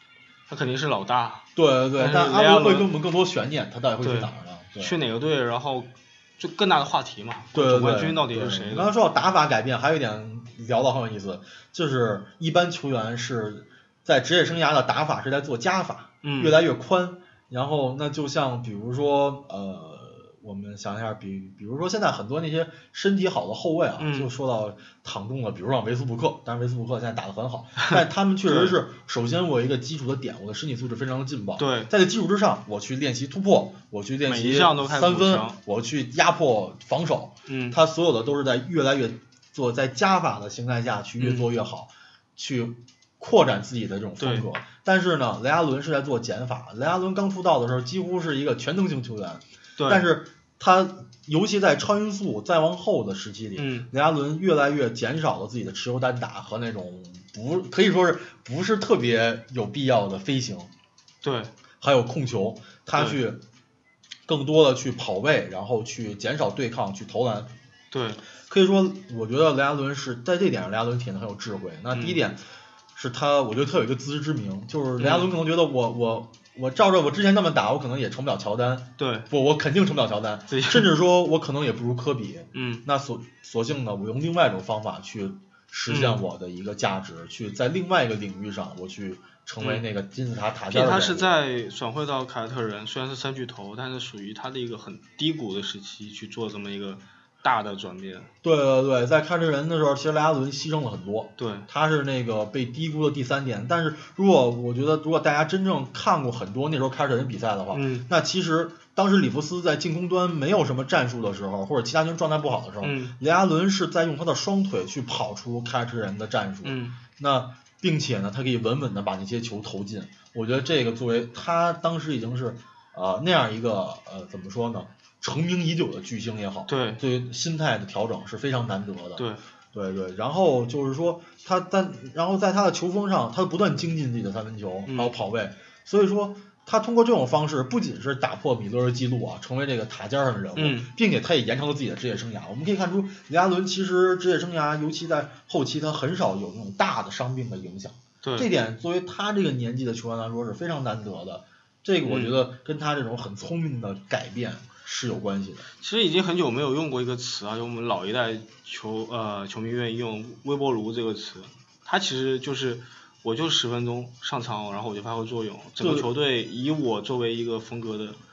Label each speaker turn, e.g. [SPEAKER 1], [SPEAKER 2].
[SPEAKER 1] 他肯定是老大。
[SPEAKER 2] 对对对，
[SPEAKER 1] 但
[SPEAKER 2] 但
[SPEAKER 1] 是
[SPEAKER 2] 阿
[SPEAKER 1] 雷阿
[SPEAKER 2] 伦会
[SPEAKER 1] 伦
[SPEAKER 2] 给我们更多悬念，他到底会去
[SPEAKER 1] 对
[SPEAKER 2] 哪儿呢？对
[SPEAKER 1] 去哪个队，然后就更大的话题嘛，
[SPEAKER 2] 对对
[SPEAKER 1] 总
[SPEAKER 2] 对，
[SPEAKER 1] 冠军到底
[SPEAKER 2] 对
[SPEAKER 1] 是谁
[SPEAKER 2] 你刚才
[SPEAKER 1] 的？
[SPEAKER 2] 说到打法改变，还有一点聊到很有意思，就是一般球员是在职业生涯的打法是在做加法，
[SPEAKER 1] 嗯
[SPEAKER 2] 越来越宽。然后那就像比如说呃，我们想一下，比比如说现在很多那些身体好的后卫啊，
[SPEAKER 1] 嗯
[SPEAKER 2] 就说到躺中了，比如像维斯布鲁克，但是维斯布鲁克现在打得很好，但他们确实 是首先我有一个基础的点，我的身体素质非常的劲爆，
[SPEAKER 1] 对
[SPEAKER 2] 在这基础之上，我去练习突破，我去练
[SPEAKER 1] 每
[SPEAKER 2] 习
[SPEAKER 1] 一项都开始
[SPEAKER 2] 三
[SPEAKER 1] 补
[SPEAKER 2] 分
[SPEAKER 1] 强，
[SPEAKER 2] 我去压迫防守，
[SPEAKER 1] 嗯，
[SPEAKER 2] 他所有的都是在越来越做在加法的形态下
[SPEAKER 1] 嗯
[SPEAKER 2] 去越做越好，去扩展自己的这种风格。但是呢，雷阿伦是在做减法。雷阿伦刚出道的时候几乎是一个全能型球员，
[SPEAKER 1] 对，
[SPEAKER 2] 但是他尤其在超音速再往后的时期里，
[SPEAKER 1] 嗯
[SPEAKER 2] 雷阿伦越来越减少了自己的持球单打和那种不可以说是不是特别有必要的飞行，
[SPEAKER 1] 对，
[SPEAKER 2] 还有控球，他
[SPEAKER 1] 对
[SPEAKER 2] 去更多的去跑位，然后去减少对抗，去投篮。
[SPEAKER 1] 对，
[SPEAKER 2] 可以说，我觉得雷阿伦是在这点上，雷阿伦体现的很有智慧。那
[SPEAKER 1] 嗯
[SPEAKER 2] 第一点是他，我觉得他有一个自知之明，就是
[SPEAKER 1] 嗯
[SPEAKER 2] 雷阿伦可能觉得我我我照着我之前那么打，我可能也成不了乔丹，
[SPEAKER 1] 对，
[SPEAKER 2] 不，我肯定成不了乔丹，
[SPEAKER 1] 对
[SPEAKER 2] 甚至说我可能也不如科比。
[SPEAKER 1] 嗯，
[SPEAKER 2] 那索索性呢，我用另外一种方法去实
[SPEAKER 1] 嗯
[SPEAKER 2] 现我的一个价值，去在另外一个领域上，我去成为那个金字塔塔
[SPEAKER 1] 毕竟
[SPEAKER 2] 尖儿的人
[SPEAKER 1] 嗯
[SPEAKER 2] 物。
[SPEAKER 1] 他是在转会到凯尔特人，虽然是三巨头，但是属于他的一个很低谷的时期去做这么一个大的转变。
[SPEAKER 2] 对对对，在看这人的时候，其实莱阿伦牺牲了很多。
[SPEAKER 1] 对，
[SPEAKER 2] 他是那个被低估的第三点，但是如果我觉得，如果大家真正看过很多那时候开始人比赛的话，
[SPEAKER 1] 嗯
[SPEAKER 2] 那其实当时里弗斯在进攻端没有什么战术的时候，或者其他球员状态不好的时候，
[SPEAKER 1] 嗯
[SPEAKER 2] 雷阿伦是在用他的双腿去跑出开车人的战术，
[SPEAKER 1] 嗯，
[SPEAKER 2] 那并且呢，他可以稳稳的把那些球投进。我觉得这个作为他当时已经是呃那样一个呃怎么说呢，成名已久的巨星也好，
[SPEAKER 1] 对，
[SPEAKER 2] 对于心态的调整是非常难得的。
[SPEAKER 1] 对，
[SPEAKER 2] 对对，然后就是说他在，然后在他的球风上，他不断精进自己的三分球，
[SPEAKER 1] 嗯
[SPEAKER 2] 还有跑位，所以说他通过这种方式，不仅是打破米勒的记录啊，成为这个塔尖上的人物，
[SPEAKER 1] 嗯
[SPEAKER 2] 并且他也延长了自己的职业生涯。我们可以看出，雷阿伦其实职业生涯，尤其在后期，他很少有那种大的伤病的影响，这
[SPEAKER 1] 对，
[SPEAKER 2] 点作为他这个年纪的球员来说是非常难得的。这
[SPEAKER 1] 嗯
[SPEAKER 2] 个我觉得跟他这种很聪明的改变是有关系的。
[SPEAKER 1] 其实已经很久没有用过一个词啊，就我们老一代球呃球迷愿意用“微波炉”这个词，它其实就是我就十分钟上场，然后我就发挥作用，整个
[SPEAKER 2] 对
[SPEAKER 1] 球队以我作为一个风格的，